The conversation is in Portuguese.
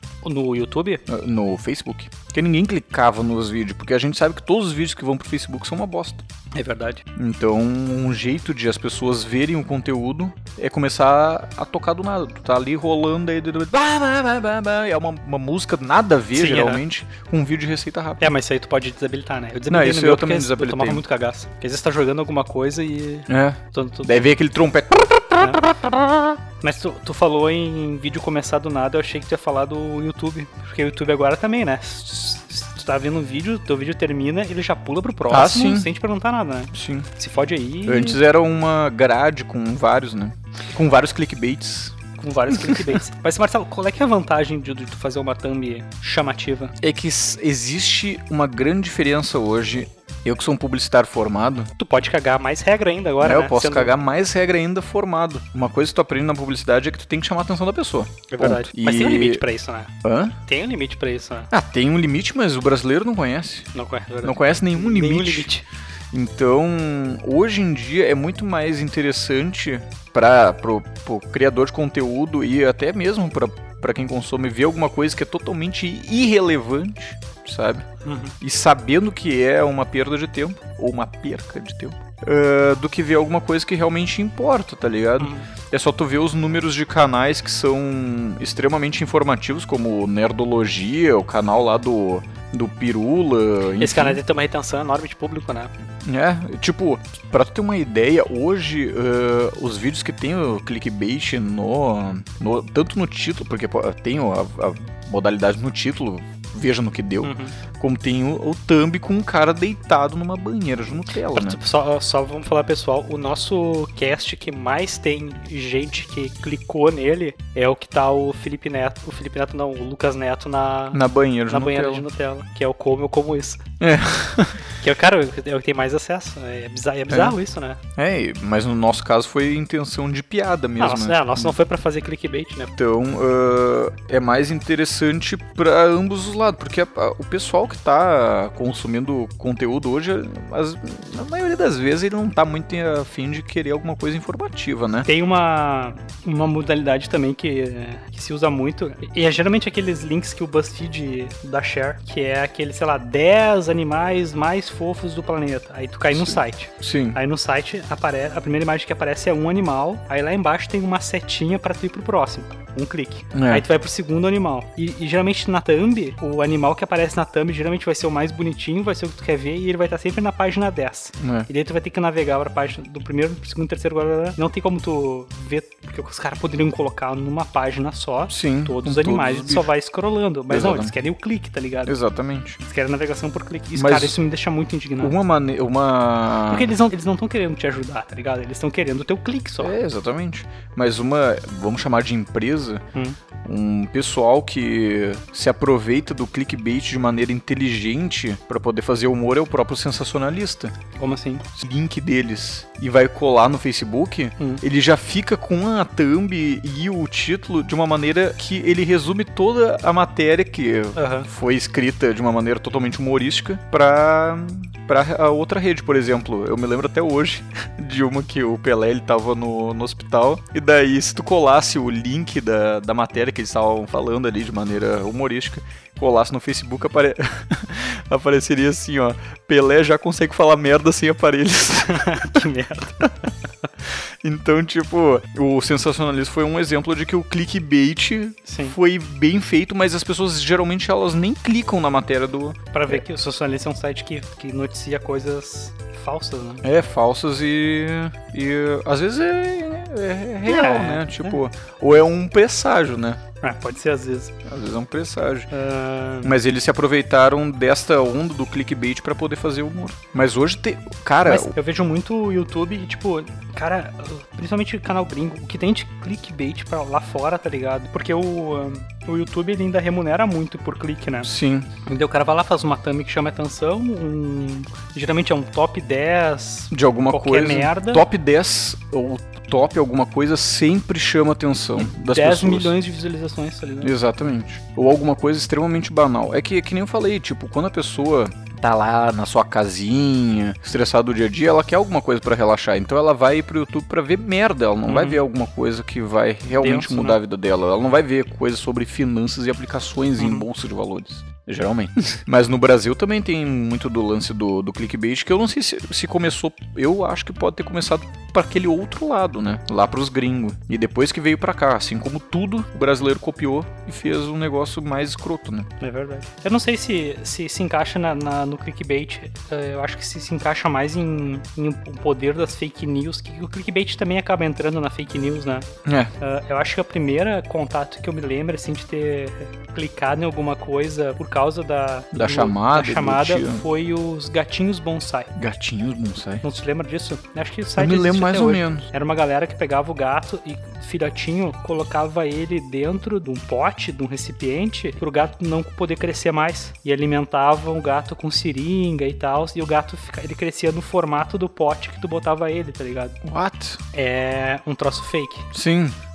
No YouTube? eh, no Facebook. Porque ninguém clicava nos vídeos, porque a gente sabe que todos os vídeos que vão pro Facebook são uma bosta. É verdade. Então, um jeito de as pessoas verem o conteúdo é começar a tocar do nada. Tu tá ali rolando aí, bah, bah, bah, bah, bah, é uma, uma música nada a ver, Sim, geralmente, com um vídeo de receita rápida. É, mas isso aí tu pode desabilitar, né? Eu Não, desabilitei isso no meu eu também porque desabilitei. Eu tomava muito cagaço. Porque às vezes tá jogando alguma coisa e. É. tu- tu- Daí vem aquele trompete. Mas tu, tu falou em vídeo começar do nada, eu achei que tu ia falar do YouTube. Porque o YouTube agora também, né? Se se tu tá vendo um vídeo, teu vídeo termina, ele já pula pro próximo Ah, sim. sem te perguntar nada, né? Sim. Se fode aí Antes era uma grade com vários, né? Com vários clickbaits. com vários clickbaits. Mas Marcelo, qual é que é a vantagem de, de tu fazer uma thumb chamativa? É que s- existe uma grande diferença hoje. Eu que sou um publicitário formado, Tu pode cagar mais regra ainda agora, né, né? eu posso Sendo- cagar mais regra ainda formado. Uma coisa que tu aprende na publicidade é que tu tem que chamar a atenção da pessoa. É verdade. Ponto. Mas tem um E- limite pra isso, né? Hã? Tem um limite pra isso, né? Ah, tem um limite, mas o brasileiro não conhece. Não, é verdade. Não conhece nenhum limite. Nenhum limite. Então, hoje em dia é muito mais interessante para pro, pro criador de conteúdo e até mesmo para para quem consome ver alguma coisa que é totalmente irrelevante, sabe? Uhum. E sabendo que é uma perda de tempo ou uma perca de tempo, ah, do que ver alguma coisa que realmente importa, tá ligado? Uhum. É só tu ver os números de canais que são extremamente informativos, como o Nerdologia, o canal lá do, do Pirula. Esse enfim. canal tem uma retenção enorme de público, né? É, tipo, pra tu ter uma ideia, hoje ãh, os vídeos que tem o clickbait no, no- tanto no título, porque pô, tem a, a modalidade no título, veja no que deu, Uhum. como tem o, o thumb com um cara deitado numa banheira de Nutella, né? tipo, Só, só vamos falar, pessoal, o nosso cast que mais tem gente que clicou nele é o que tá o Felipe Neto. O Felipe Neto não, o Lucas Neto na, na, Na banheira de banheira de Nutella. Nutella, que é o Como Eu Como Isso. É. Que é, o cara, é o que tem mais acesso. É bizarro, é bizarro isso, né? É, e- mas no nosso caso foi intenção de piada mesmo. Ah, nossa, né? né? nossa não foi pra fazer clickbait, né? Então, ah, é mais interessante para ambos os lados, porque a- a- o pessoal que tá consumindo conteúdo hoje, as- na maioria das vezes, ele não tá muito a fim de querer alguma coisa informativa, né? Tem uma, uma modalidade também que, que se usa muito, e é geralmente aqueles links que o BuzzFeed dá share, que é aquele, sei lá, 10 animais mais fofos do planeta. Aí tu cai num Sim. site. Sim. Aí no site, apare... a primeira imagem que aparece é um animal, aí lá embaixo tem uma setinha pra tu ir pro próximo. Um clique. É. Aí tu vai pro segundo animal. E, e geralmente na thumb, o animal que aparece na thumb geralmente vai ser o mais bonitinho, vai ser o que tu quer ver, e ele vai estar sempre na página 10. É. E daí tu vai ter que navegar pra página do primeiro, pro segundo, terceiro, blá, blá, blá. não tem como tu ver, porque os caras poderiam colocar numa página só Sim. todos os com animais, os tu só bichos. vai scrollando. Mas não, eles Exatamente. querem o clique, tá ligado? Exatamente. Eles querem a navegação por clique. Isso, Mas- cara, isso me deixa muito indignado. Uma maneira. Uma... Hum. Porque eles não estão querendo te ajudar, tá ligado? Eles estão querendo o teu clique só. É, exatamente. Mas uma, vamos chamar de empresa, Hum. um pessoal que se aproveita do clickbait de maneira inteligente pra poder fazer humor é o próprio sensacionalista. Como assim? link deles e vai colar no Facebook, Hum. ele já fica com a thumb e o título de uma maneira que ele resume toda a matéria que Aham. foi escrita de uma maneira totalmente humorística pra para a outra rede, por exemplo. Eu me lembro até hoje de uma que o Pelé ele tava no, no hospital e daí se tu colasse o link da, da matéria que eles estavam falando ali de maneira humorística, colasse no Facebook apare... apareceria assim, ó, Pelé já consegue falar merda sem aparelhos. Que merda. Então, tipo, o sensacionalismo foi um exemplo de que o clickbait Sim. foi bem feito, mas as pessoas geralmente elas nem clicam na matéria do. Pra ver que o Socialista é um site que, que noticia coisas falsas, né? É, falsas e. E às vezes é, é- é real, É, né? Tipo, ou é um presságio, né? É, pode ser às vezes. Às vezes é um presságio. Ah, Mas eles se aproveitaram desta onda do clickbait pra poder fazer humor. Mas hoje tem. Cara, Mas eu vejo muito YouTube e, tipo, cara, principalmente canal gringo, o que tem de clickbait pra lá fora, tá ligado? Porque o, ah, o YouTube ele ainda remunera muito por clique, né? sim. Então o cara vai lá, faz uma thumb que chama atenção, um, geralmente é um top 10, De alguma qualquer coisa. merda, Top 10 ou top alguma coisa sempre chama a atenção das 10 pessoas. milhões de visualizações, tá ligado? é Exatamente. Ou alguma coisa extremamente banal. É que, que nem eu falei, tipo, quando a pessoa tá lá na sua casinha, estressado do dia a dia, ela quer alguma coisa pra relaxar. Então ela vai pro YouTube pra ver merda, ela não vai Uhum. ver alguma coisa que vai realmente Denso, mudar né? a vida dela. Ela não vai ver coisas sobre finanças e aplicações em Uhum. bolsa de valores. Geralmente. Mas no Brasil também tem muito do lance do, do clickbait, que eu não sei se, se começou. Eu acho que pode ter começado pra aquele outro lado, né? Lá pros gringos. E depois que veio pra cá, assim como tudo, o brasileiro copiou e fez um negócio mais escroto, né? É verdade. Eu não sei se se, se encaixa na, na- no clickbait. eh, Eu acho que se, se encaixa mais em, em o poder das fake news, que o clickbait também acaba entrando na fake news, né? É. Ah, eu acho que o primeiro contato que eu me lembro, assim, de ter clicado em alguma coisa por causa da, Da chamada, da chamada do tio. foi os gatinhos bonsai. Gatinhos bonsai. Não se lembra disso? Acho que o Eu site me lembro existe mais até ou hoje. menos. Era uma galera que pegava o gato e filhotinho colocava ele dentro de um pote, de um recipiente, pro gato não poder crescer mais. E alimentavam o gato com seringa e tal, e o gato fica- ele crescia no formato do pote que tu botava ele, tá ligado? What? É um troço fake, Sim.